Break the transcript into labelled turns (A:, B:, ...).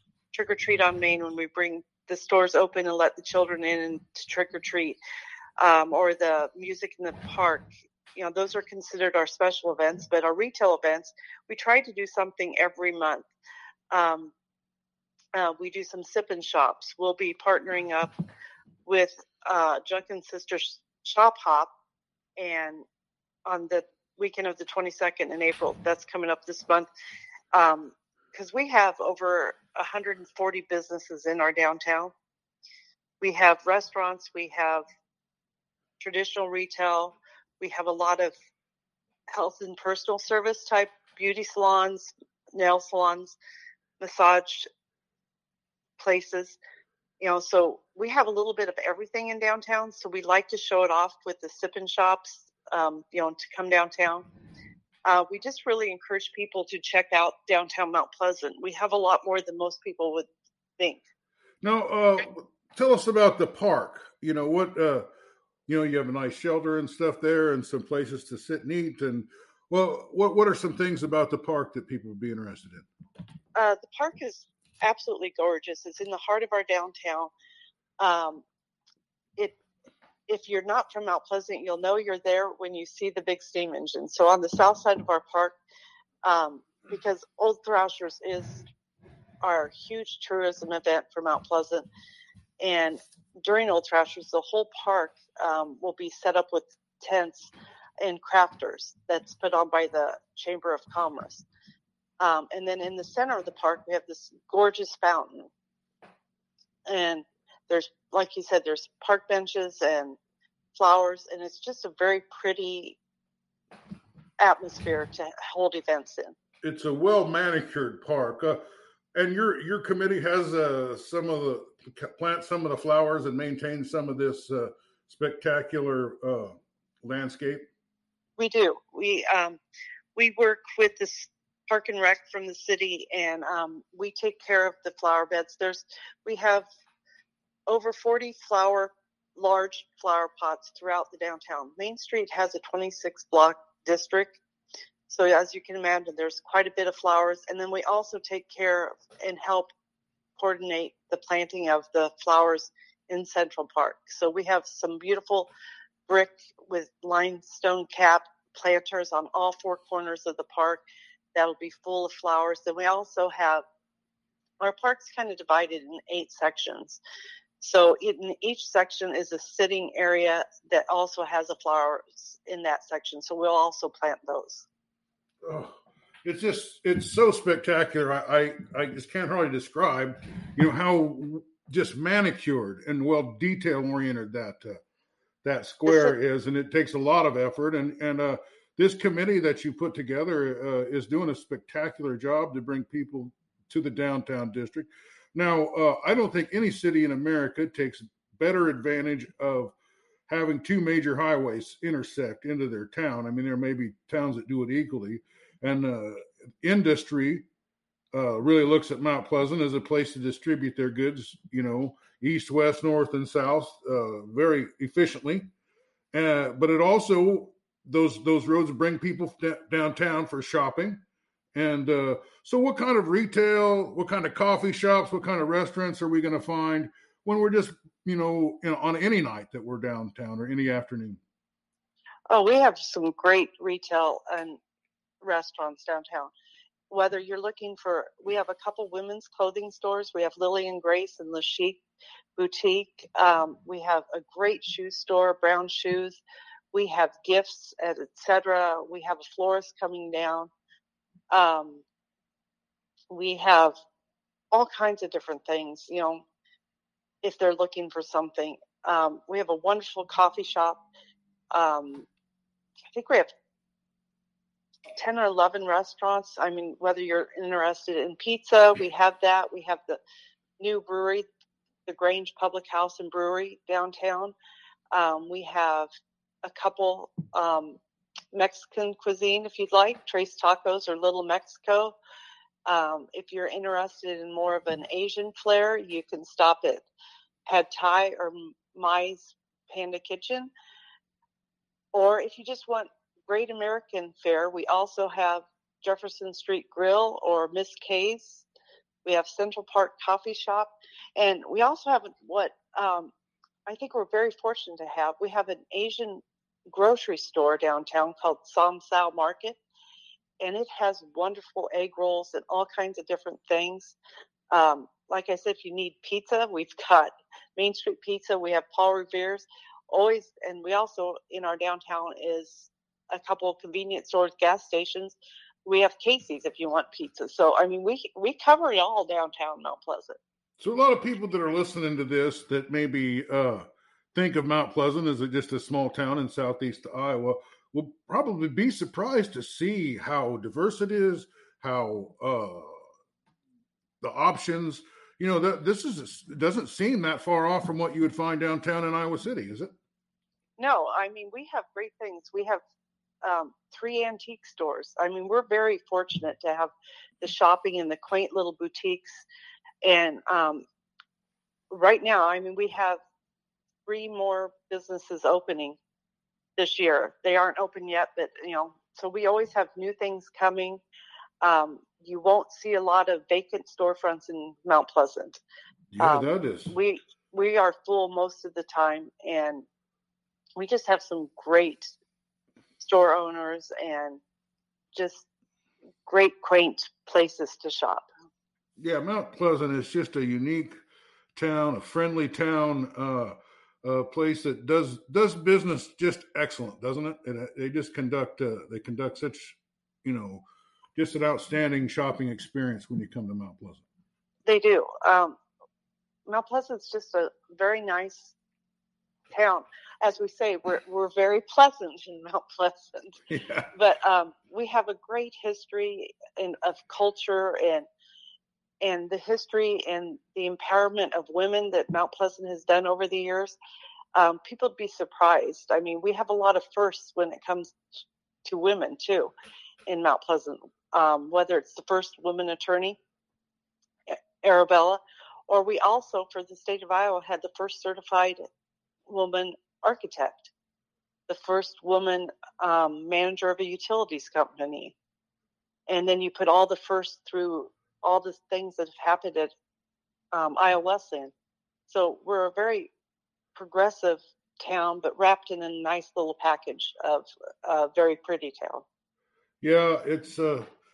A: Trick or Treat on Main when we bring the stores open and let the children in and trick or treat, um, or the music in the park you know, those are considered our special events, but our retail events, we try to do something every month. Um, uh, we do some sip and shops. We'll be partnering up with uh, Junk and Sisters Shop Hop, and on the weekend of the 22nd in April, that's coming up this month, because um, we have over 140 businesses in our downtown. We have restaurants, we have traditional retail, we have a lot of health and personal service type beauty salons, nail salons, massage places. You know, so we have a little bit of everything in downtown. So we like to show it off with the sipping shops, um, you know, to come downtown. Uh, we just really encourage people to check out downtown Mount Pleasant. We have a lot more than most people would think.
B: Now, uh, tell us about the park. You know, what uh, you know you have a nice shelter and stuff there and some places to sit and eat and well what what are some things about the park that people would be interested in
A: uh, the park is absolutely gorgeous it's in the heart of our downtown um, it if you're not from mount pleasant you'll know you're there when you see the big steam engine so on the south side of our park um, because old threshers is our huge tourism event for mount pleasant and during Old Threshers, the whole park um, will be set up with tents and crafters that's put on by the Chamber of Commerce. Um, and then in the center of the park, we have this gorgeous fountain. And there's, like you said, there's park benches and flowers, and it's just a very pretty atmosphere to hold events in.
B: It's a well manicured park. Uh, and your your committee has uh, some of the plant some of the flowers and maintain some of this uh, spectacular uh, landscape?
A: We do. We um, we work with this park and rec from the city, and um, we take care of the flower beds. There's we have over 40 flower large flower pots throughout the downtown. Main Street has a 26 block district. So as you can imagine, there's quite a bit of flowers. And then we also take care of and help coordinate the planting of the flowers in Central Park. So we have some beautiful brick with limestone cap planters on all four corners of the park that'll be full of flowers. Then we also have our park's kind of divided in eight sections. So in each section is a sitting area that also has a flowers in that section. So we'll also plant those.
B: Oh, it's just it's so spectacular. I, I, I just can't hardly describe, you know, how just manicured and well detail oriented that uh, that square is, and it takes a lot of effort. And and uh, this committee that you put together uh, is doing a spectacular job to bring people to the downtown district. Now, uh, I don't think any city in America takes better advantage of having two major highways intersect into their town. I mean, there may be towns that do it equally, and uh, industry uh, really looks at Mount Pleasant as a place to distribute their goods, you know, east, west, north, and south, uh, very efficiently. Uh, but it also those those roads bring people d- downtown for shopping. And uh, so, what kind of retail, what kind of coffee shops, what kind of restaurants are we going to find when we're just, you know, in, on any night that we're downtown or any afternoon?
A: Oh, we have some great retail and restaurants downtown whether you're looking for, we have a couple women's clothing stores. We have Lily and Grace and Le Chic Boutique. Um, we have a great shoe store, Brown Shoes. We have gifts, etc. We have a florist coming down. Um, we have all kinds of different things, you know, if they're looking for something. Um, we have a wonderful coffee shop. Um, I think we have 10 or 11 restaurants. I mean, whether you're interested in pizza, we have that. We have the new brewery, the Grange Public House and Brewery downtown. Um, we have a couple um, Mexican cuisine, if you'd like, Trace Tacos or Little Mexico. Um, if you're interested in more of an Asian flair, you can stop at Pad Thai or Mai's Panda Kitchen. Or if you just want Great American Fare. We also have Jefferson Street Grill or Miss Kay's. We have Central Park Coffee Shop, and we also have what um, I think we're very fortunate to have. We have an Asian grocery store downtown called Som Sao Market, and it has wonderful egg rolls and all kinds of different things. Um, like I said, if you need pizza, we've got Main Street Pizza. We have Paul Revere's. Always, and we also in our downtown is a couple of convenience stores, gas stations. We have Casey's if you want pizza. So I mean, we we cover it all downtown Mount Pleasant.
B: So a lot of people that are listening to this that maybe uh, think of Mount Pleasant as just a small town in southeast Iowa will probably be surprised to see how diverse it is, how uh, the options. You know, that this is doesn't seem that far off from what you would find downtown in Iowa City, is it?
A: No, I mean we have great things. We have um, three antique stores. I mean, we're very fortunate to have the shopping and the quaint little boutiques. And um, right now, I mean, we have three more businesses opening this year. They aren't open yet, but you know, so we always have new things coming. Um, you won't see a lot of vacant storefronts in Mount Pleasant.
B: Yeah, um, that is.
A: We we are full most of the time, and we just have some great store owners and just great, quaint places to shop.
B: Yeah, Mount Pleasant is just a unique town, a friendly town, uh, a place that does does business just excellent, doesn't it? it they just conduct uh, they conduct such, you know, just an outstanding shopping experience when you come to Mount Pleasant.
A: They do. Um, Mount Pleasant's just a very nice town as we say, we're we're very pleasant in Mount Pleasant. Yeah. But um, we have a great history in, of culture and and the history and the empowerment of women that Mount Pleasant has done over the years. Um, people would be surprised. I mean, we have a lot of firsts when it comes to women too in Mount Pleasant. Um, whether it's the first woman attorney, Arabella, or we also, for the state of Iowa, had the first certified woman architect, the first woman um, manager of a utilities company. And then you put all the first through all the things that have happened at um, Iowa Wesleyan. So we're a very progressive town, but wrapped in a nice little package of a very pretty town.
B: Yeah, it's. Uh,